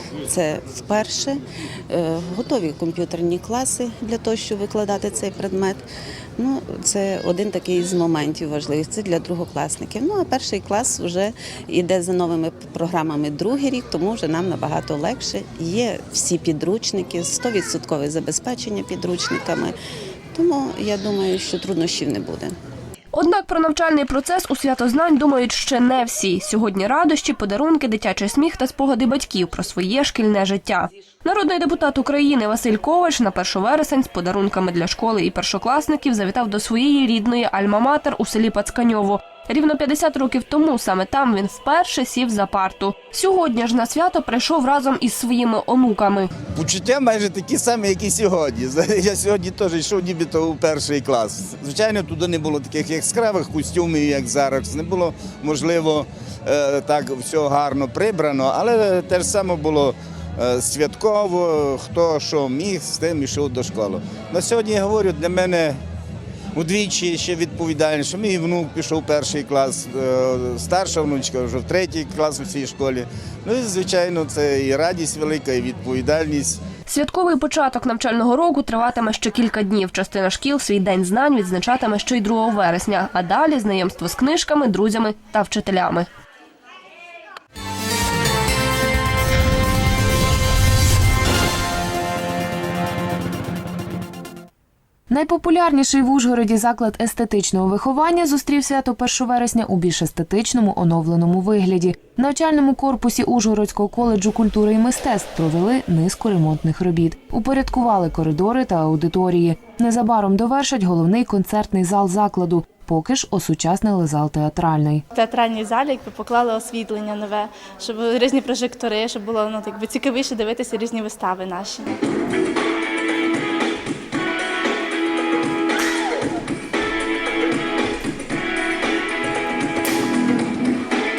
Це вперше е, готові комп'ютерні класи для того, щоб викладати цей предмет. Ну, це один такий з моментів важливих. Це для другокласників. Ну а перший клас вже йде за новими програмами другий рік, тому вже нам набагато легше. Є всі підручники, 100% забезпечення підручниками. Тому я думаю, що труднощів не буде. Однак про навчальний процес у святознань думають ще не всі. Сьогодні радощі, подарунки, дитячий сміх та спогади батьків про своє шкільне життя. Народний депутат України Василь Ковач на 1 вересень з подарунками для школи і першокласників завітав до своєї рідної Альма-Матер у селі Пацканьово. Рівно 50 років тому саме там він вперше сів за парту. Сьогодні ж на свято прийшов разом із своїми онуками. Почуття майже такі самі, як і сьогодні. Я сьогодні теж йшов нібито у перший клас. Звичайно, туди не було таких яскравих костюмів, як зараз. Не було можливо е, так все гарно прибрано, але те ж саме було е, святково. Хто що міг, з тим йшов до школи. На сьогодні я говорю, для мене удвічі ще відповідальніше. Мій внук пішов в перший клас, е, старша внучка вже в третій клас у цій школі. Ну і звичайно, це і радість велика, і відповідальність. Святковий початок навчального року триватиме ще кілька днів. Частина шкіл свій день знань відзначатиме ще й 2 вересня, а далі знайомство з книжками, друзями та вчителями. Найпопулярніший в Ужгороді заклад естетичного виховання зустрів свято 1 вересня у більш естетичному оновленому вигляді. В навчальному корпусі Ужгородського коледжу культури і мистецтв провели низку ремонтних робіт. Упорядкували коридори та аудиторії. Незабаром довершать головний концертний зал закладу. Поки ж осучаснили зал театральний. В театральній залі якби поклали освітлення нове, щоб різні прожектори, щоб було ну, якби, цікавіше дивитися різні вистави наші.